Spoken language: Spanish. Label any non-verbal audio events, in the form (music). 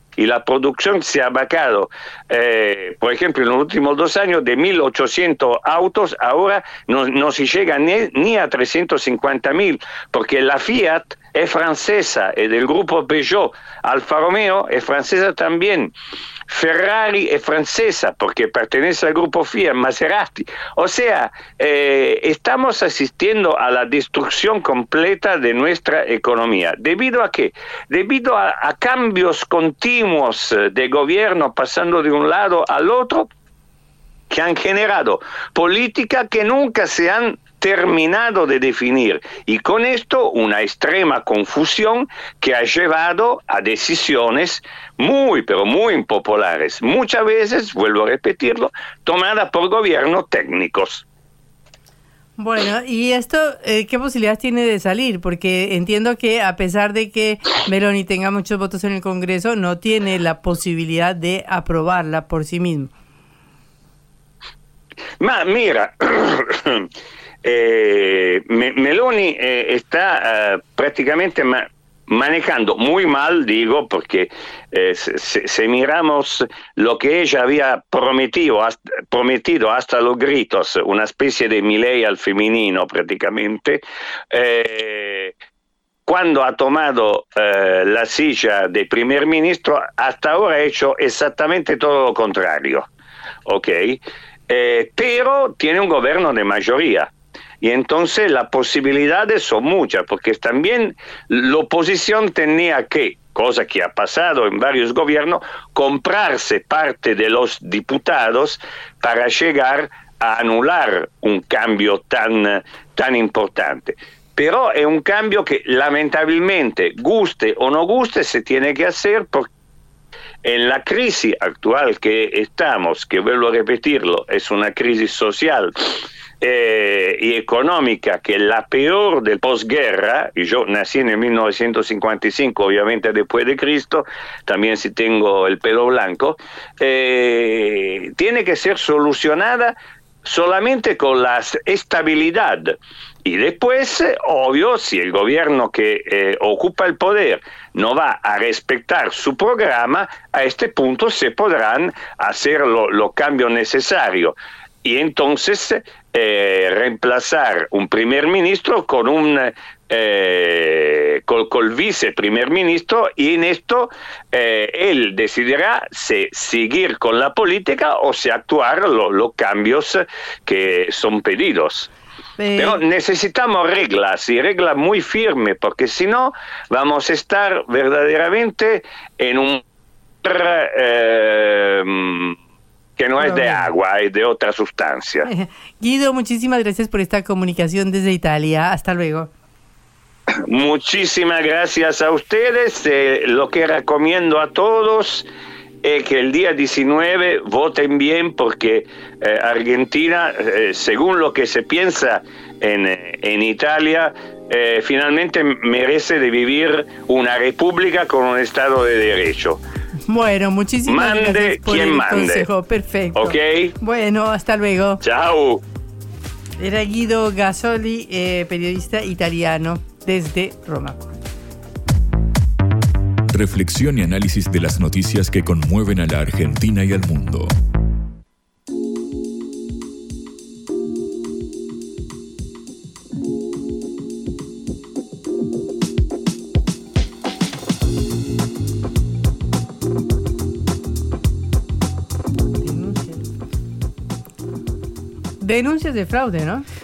Y la producción se ha bajado, eh, por ejemplo, en los últimos dos años, de 1.800 autos, ahora no, no se llega ni, ni a 350.000, porque la Fiat es francesa, es del grupo Peugeot, Alfa Romeo es francesa también. Ferrari es francesa porque pertenece al grupo Fiat, Maserati. O sea, eh, estamos asistiendo a la destrucción completa de nuestra economía. ¿Debido a qué? Debido a, a cambios continuos eh, de gobierno pasando de un lado al otro que han generado políticas que nunca se han terminado de definir y con esto una extrema confusión que ha llevado a decisiones muy, pero muy impopulares, muchas veces, vuelvo a repetirlo, tomadas por gobiernos técnicos. Bueno, ¿y esto eh, qué posibilidades tiene de salir? Porque entiendo que a pesar de que Meloni tenga muchos votos en el Congreso, no tiene la posibilidad de aprobarla por sí mismo. Ma mira, (clears throat) eh, Meloni eh, está uh, prácticamente ma manejando muy mal, digo, porque eh, si, miramos lo que ella había prometido hasta, prometido hasta los gritos, una especie de Milei al femenino prácticamente, cuando ha tomado la silla de primer ministro, hasta ahora ha hecho exactamente todo lo contrario, ¿ok? pero tiene un gobierno de mayoría. Y entonces las posibilidades son muchas, porque también la oposición tenía que, cosa que ha pasado en varios gobiernos, comprarse parte de los diputados para llegar a anular un cambio tan, tan importante. Pero es un cambio que lamentablemente, guste o no guste, se tiene que hacer porque en la crisis actual que estamos, que vuelvo a repetirlo, es una crisis social eh, y económica, que la peor del posguerra, y yo nací en el 1955, obviamente después de Cristo, también si tengo el pelo blanco, eh, tiene que ser solucionada solamente con la estabilidad. Y después, obvio, si el gobierno que eh, ocupa el poder no va a respetar su programa, a este punto se podrán hacer los lo cambios necesarios. Y entonces eh, reemplazar un primer ministro con un eh, col, col, vice primer ministro y en esto eh, él decidirá si seguir con la política o si actuar los lo cambios que son pedidos. Pero necesitamos reglas y reglas muy firmes porque si no vamos a estar verdaderamente en un eh, que no es de agua, es de otra sustancia. (laughs) Guido, muchísimas gracias por esta comunicación desde Italia. Hasta luego. Muchísimas gracias a ustedes. Eh, lo que recomiendo a todos es que el día 19 voten bien porque eh, Argentina, eh, según lo que se piensa en, en Italia, eh, finalmente merece de vivir una república con un Estado de Derecho. Bueno, muchísimas mande gracias por quien el mande. consejo. Perfecto. Ok. Bueno, hasta luego. Chao. Era Guido Gasoli, eh, periodista italiano desde Roma. Reflexión y análisis de las noticias que conmueven a la Argentina y al mundo. Denuncias de fraude, ¿no?